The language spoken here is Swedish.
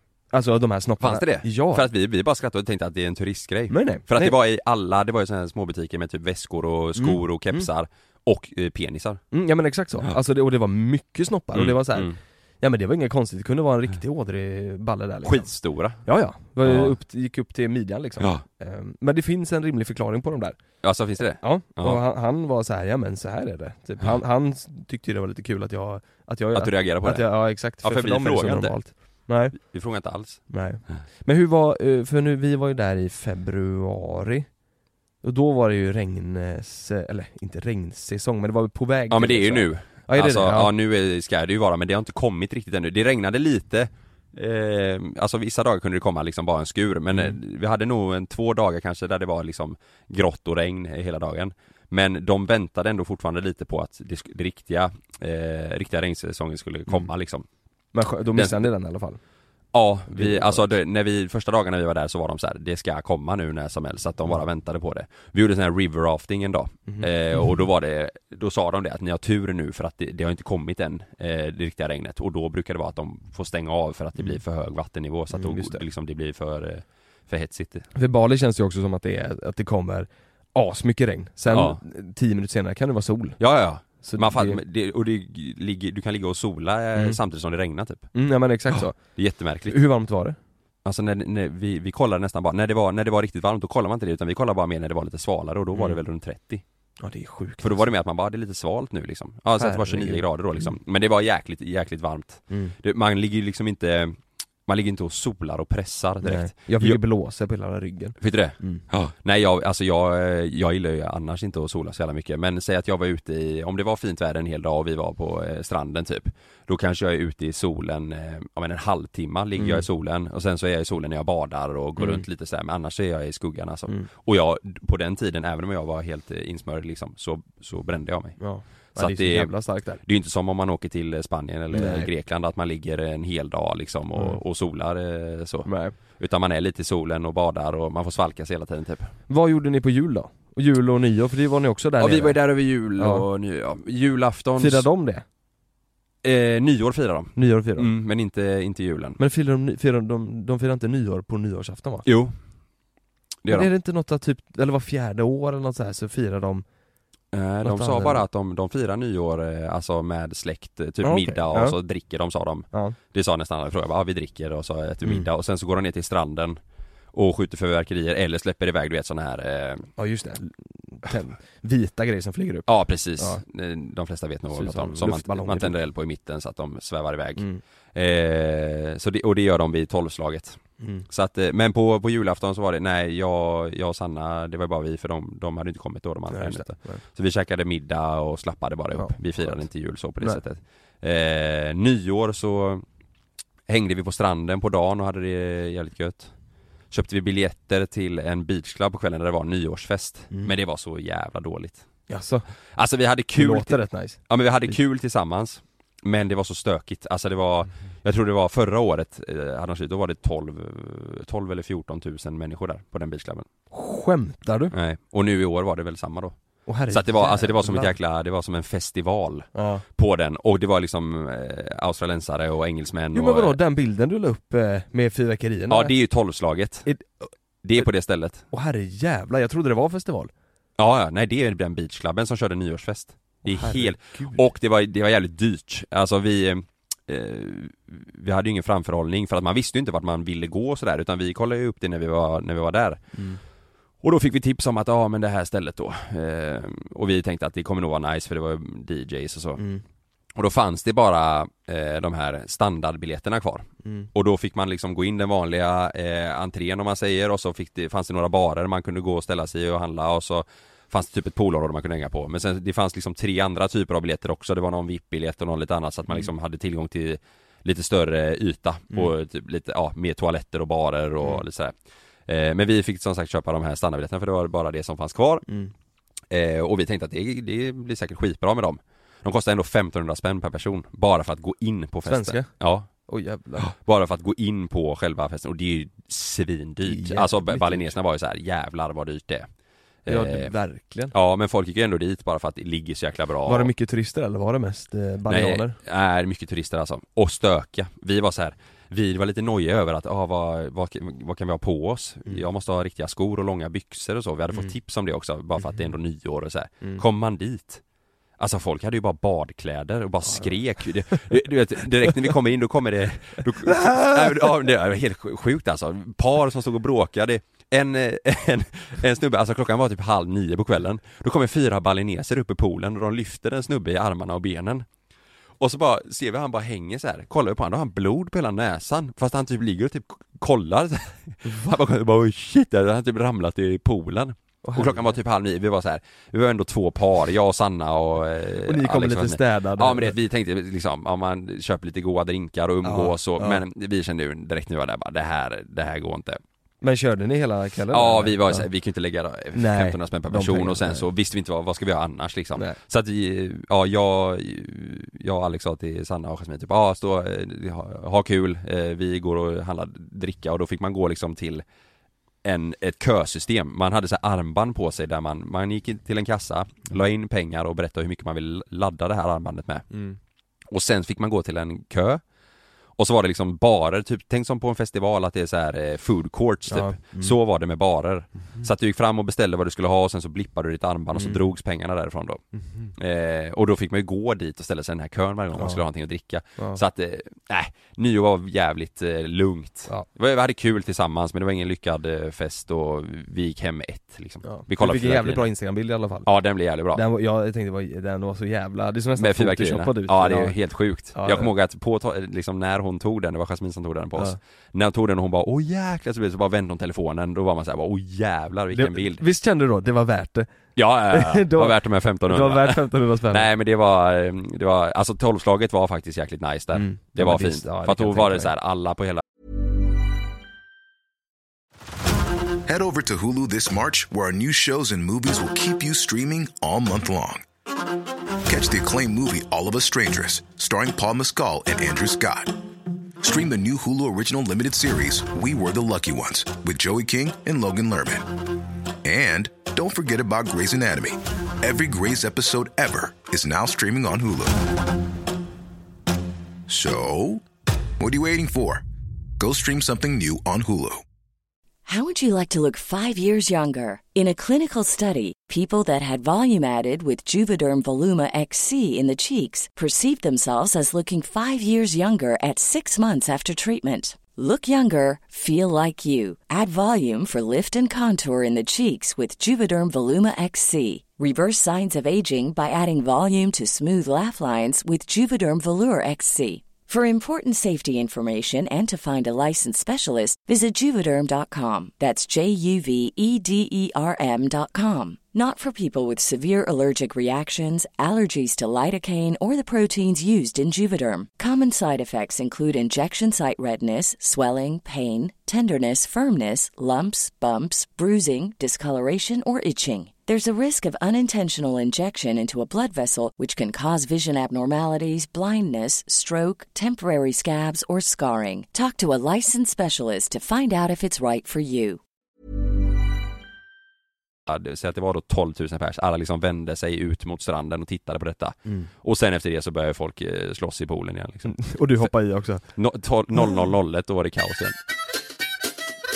Alltså de här snopparna. Fanns det det? Ja, För att vi, vi bara skrattade och tänkte att det är en turistgrej. Nej nej. För att nej. det var i alla, det var ju sådana här småbutiker med typ väskor och skor och kepsar och eh, penisar. Mm, Ja men exakt så, Ja. alltså det, och det var mycket snoppar. Och det var så här, mm. Ja men det var inget konstigt, det kunde vara en riktig ådrig balle där liksom. Skitstora Ja ja, det var Ja. upp, gick upp till midjan liksom Ja, Ehm, Men det finns en rimlig förklaring på de där alltså finns det det? Ja, Ja. och han, han var så här, ja men så här är det typ. han, han tyckte det var lite kul att jag, att jag Att du reagerar på att det? jag, Ja exakt, Ja, för vi dem är det så frågar inte. normalt Nej, Vi frågar inte alls nej Men hur var, eh, för nu, vi var ju där i februari Och då var det ju regns, eller inte regnsäsong men det var på väg Ja men det är ju så. nu Ja är det Alltså det? ja, Ja. nu är, ska det ju vara men det har inte kommit riktigt ännu Det regnade lite Eh, alltså vissa dagar kunde det komma liksom bara en skur men Mm. eh, vi hade nog en två dagar kanske där det var liksom grått och regn hela dagen. Men de väntade ändå fortfarande lite på att det, det riktiga, eh, riktiga regnsäsongen skulle komma Mm. liksom. Men då missade ni den i alla fall? Ja, vi, alltså det, när vi, första dagarna vi var där så var de så här, det ska komma nu när som helst, så att de bara Mm. väntade på det. Vi gjorde sån här river rafting en dag, Mhm. eh, och då var det, då sa de det att ni har tur nu för att det, det har inte kommit än, eh, det riktiga regnet, och då brukar det vara att de får stänga av för att det Mm. blir för hög vattennivå så att Mm, då, det. liksom det blir för, eh, för hetsigt. För Bali känns det ju också som att det, är, att det kommer asmycket regn, sen Ja. tio minuter senare kan det vara sol. Ja, ja, Så Man det, det, och det ligger, du kan ligga och sola eh, Mm. samtidigt som det regnar typ. mm, ja men exakt så. Det är jättemärkligt. Hur varmt var det? Alltså när, när vi, vi kollade nästan bara, när det, var, när det var riktigt varmt då kollade man inte det utan vi kollade bara mer när det var lite svalare och då var det Mm. väl runt 30 Ja det är sjukt För då var det med att man bara, det är lite svalt nu liksom Ja så att det var 29 Herregud. grader då liksom Men det var jäkligt, jäkligt varmt mm. det, Man ligger ju liksom inte Man ligger inte och solar och pressar direkt Nej. Jag fick ju Jag- blåsa på hela ryggen Fick du det? mm. Ja, nej jag, alltså jag, eh, jag gillar ju annars inte att sola så jävla mycket men säg att jag var ute i, om det var fint väder en hel dag och vi var på eh, stranden typ Då kanske jag är ute i solen, eh, ja men en halvtimme ligger jag Mm. i solen och sen så är jag i solen när jag badar och går Mm. runt lite sådär men annars är jag i skuggan alltså Mm. Och jag, på den tiden, även om jag var helt insmörd liksom, så, så brände jag mig Ja, Så ja det är så det- jävla starkt där Det är ju inte som om man åker till eh, Spanien eller Nej. Grekland att man ligger en hel dag liksom och, Mm. och solar eh, så Nej. Utan man är lite i solen och badar och man får svalka sig hela tiden typ Vad gjorde ni på jul då? Och jul och nyår, för det var ni också där Ja vi nere. var ju där över jul Ja. och ny, ja, julafton Firade de det? eh, Nyår firar de, Nyår firade de? mm, men inte, inte julen Men firar de, firar de, de firar inte nyår på nyårsafton va? Jo Det gör Men är de, det inte något att typ, eller var fjärde år eller något så här så firar de eh, de sa bara att de, de firar nyår eh, alltså med släkt, typ Ja, okej. middag och Ja. så dricker de sa de Ja, Det sa nästan alla, frågade ja vi dricker och så äter vi Mm. middag och sen så går de ner till stranden och skjuter fyrverkerier eller släpper iväg du vet sådana här eh, ja just det Tänd- Vita grejer som flyger upp Ja precis, Ja. Eh, de flesta vet nog vad jag pratar om. Som man, typ. tänder eld på i mitten så att de svävar iväg mm. eh, så det, Och det gör de vid tolvslaget Mm. Så att, eh, men på, på julafton så var det, nej jag, jag och Sanna, det var bara vi för de, de hade inte kommit då de andra det. Nej. Så vi käkade middag och slappade bara ihop, Ja, vi firade inte jul så på det Nej. sättet eh, Nyår så hängde vi på stranden på dagen och hade det jävligt gött Köpte vi biljetter till en beachclub på kvällen där det var nyårsfest. Mm. Men det var så jävla dåligt. Jaså, Alltså vi hade det kul låter rätt nice. Ja men vi hade kul tillsammans Men det var så stökigt, alltså det var Jag tror det var förra året, eh, då var det 12, eh, 12 eller 14 tusen människor där på den beachclubben Skämtar du? Nej, och nu i år var det väl samma då Herre Så att det var, alltså det var som ett jäkla, det var som en festival Ja. på den. Och det var liksom eh, australiensare och engelsmän Jo och men vadå, eh, den bilden du la upp eh, med fyrverkerierna? Ja det är ju tolvslaget. Är- Det är på det stället. Åh herre jävlar, jag trodde det var festival. Ja, ja, nej det är den beachklubben som körde nyårsfest. Det är Åh, helt, och det var, det var jävligt dyrt. Alltså vi eh, Vi hade ju ingen framförhållning för att man visste ju inte vart man ville gå och sådär utan vi kollade ju upp det när vi var, när vi var där. Mm. Och då fick vi tips om att, ja men det här stället då eh, Och vi tänkte att det kommer nog vara nice för det var DJs och så Mm. Och då fanns det bara eh, de här standardbiljetterna kvar Mm. Och då fick man liksom gå in den vanliga eh, entrén om man säger och så fick det, fanns det några barer man kunde gå och ställa sig i och handla och så Fanns det typ ett poolområde man kunde hänga på men sen det fanns liksom tre andra typer av biljetter också Det var någon VIP-biljett och någon lite annat så att man Mm. liksom hade tillgång till lite större yta och typ lite, ja, mer toaletter och barer och Mm. lite sådär Men vi fick som sagt köpa de här standardbiljetterna för det var bara det som fanns kvar Mm. eh, Och vi tänkte att det, det blir säkert skitbra med dem De kostar ändå 1500 spänn per person bara för att gå in på festen Svenska? Ja, Åh jävlar bara för att gå in på själva festen och det är ju svindyrt. Är Alltså jävligt balineserna var ju så här, jävlar vad dyrt det är. Ja Eh, det, verkligen ja men folk gick ju ändå dit bara för att det ligger så jäkla bra. Var det mycket turister eller var det mest eh, balianer? Nej, är mycket turister alltså. Och stöka. Vi var så här. Vi var lite nojiga över att, ah, vad, vad, vad kan vi ha på oss? Mm. Jag måste ha riktiga skor och långa byxor och så. Vi hade Mm. fått tips om det också, bara för att det är ändå nyår och så här. Mm. Kom man dit Alltså folk hade ju bara badkläder och bara skrek du, du vet, direkt när vi kommer in då kommer det då, men, ja, Det är helt sjukt alltså, par som stod och bråkade en, en, en snubbe, alltså klockan var typ halv nio på kvällen Då kommer fyra balineser upp i poolen och de lyfter en snubbe i armarna och benen Och så bara ser vi han bara hänger så här. kollar vi på honom, då har han blod på hela näsan Fast han typ ligger och typ kollar så här. Han bara, bara oh, shit, han har typ ramlat i poolen Och klockan var typ halv nio, vi var så här, vi var ändå två par, jag och Sanna och eh, Och ni kommer Alex lite städade. Ja men det, vi tänkte liksom, ja man köper lite goda drinkar och umgås Ja, och, ja. men vi kände ju direkt nu var det bara, det här, det här går inte Men körde ni hela kvällen? Ja eller? vi var här, vi kunde inte lägga då Nej, 1500 spänn per person och sen nej. så visste vi inte vad, vad ska vi göra annars liksom Nej. Så att vi, ja jag, jag och Alex sa till Sanna och Jasmin typ, ja stå, eh, ha, ha kul, eh, vi går och handlar dricka och då fick man gå liksom till en, ett kösystem, man hade så armband på sig där man, man gick till en kassa, la in pengar och berättade hur mycket man vill ladda det här armbandet med Mm. och sen fick man gå till en kö Och så var det liksom barer, typ, tänk som på en festival att det är så här eh, food courts typ. Ja, mm. Så var det med barer. Så att du gick fram och beställde vad du skulle ha och sen så blippade du ditt armband och så Mm. drogs pengarna därifrån då. Eh, Och då fick man ju gå dit och ställa sig i den här kön varje gång man Ja. skulle ha någonting att dricka. Ja. Så att, eh, nej, nyår var jävligt eh, lugnt. Vi hade kul tillsammans men det var ingen lyckad eh, fest och vi gick hem ett liksom. Vi kollade du fick en jävligt bra instagrambild i alla fall. Ja den blev jävligt bra. Den, var- Jag tänkte var, den var så jävla, det är som nästan photoshoppad ut Ja det är ju helt sjukt. Ja, jag kommer ihåg att på, liksom när hon tog den, det var Jasmine som tog den på oss. Ja. När hon tog den och hon bara åh jäklar så, blev det så bara vände hon telefonen, då var man såhär åh jävlar vilken det, bild. Visst kände du då, det var värt det? Ja, ja, ja. det var värt de här Det 1500. var värt 1500 spänn Nej men det var, eh, det var, alltså tolvslaget var faktiskt jäkligt nice där. Mm. Det Ja, var fint. visst, ja, det För att då var det så här alla på hela Head over to Hulu this March, where our new shows and movies will keep you streaming all month long. Catch the acclaimed movie All of Us Strangers, starring Paul Mescal and Andrew Scott. Stream the new Hulu original limited series We Were the Lucky Ones with Joey King and Logan Lerman. And don't forget about Grey's Anatomy. Every Grey's episode ever is now streaming on Hulu. So, what are you waiting for? Go stream something new on Hulu. How would you like to look five years younger? In a clinical study, people that had volume added with Juvederm Voluma XC in the cheeks perceived themselves as looking five years younger at six months after treatment. Look younger, feel like you. Add volume for lift and contour in the cheeks with Juvederm Voluma XC. Reverse signs of aging by adding volume to smooth laugh lines with Juvederm Volure XC. For important safety information and to find a licensed specialist, visit juvederm.com. That's J U V E D E R M.com. Not for people with severe allergic reactions, allergies to lidocaine, or the proteins used in Juvederm. Common side effects include injection site redness, swelling, pain, tenderness, firmness, lumps, bumps, bruising, discoloration, or itching. There's a risk of unintentional injection into a blood vessel, which can cause vision abnormalities, blindness, stroke, temporary scabs, or scarring. Talk to a licensed specialist to find out if it's right for you. Så att det var då 12 000 pers, alla liksom vände sig ut mot stranden och tittade på detta. Mm. Och sen efter det så började folk eh, slåss i poolen igen liksom. Och du hoppade i också No, 12 0001 då var det kaos igen.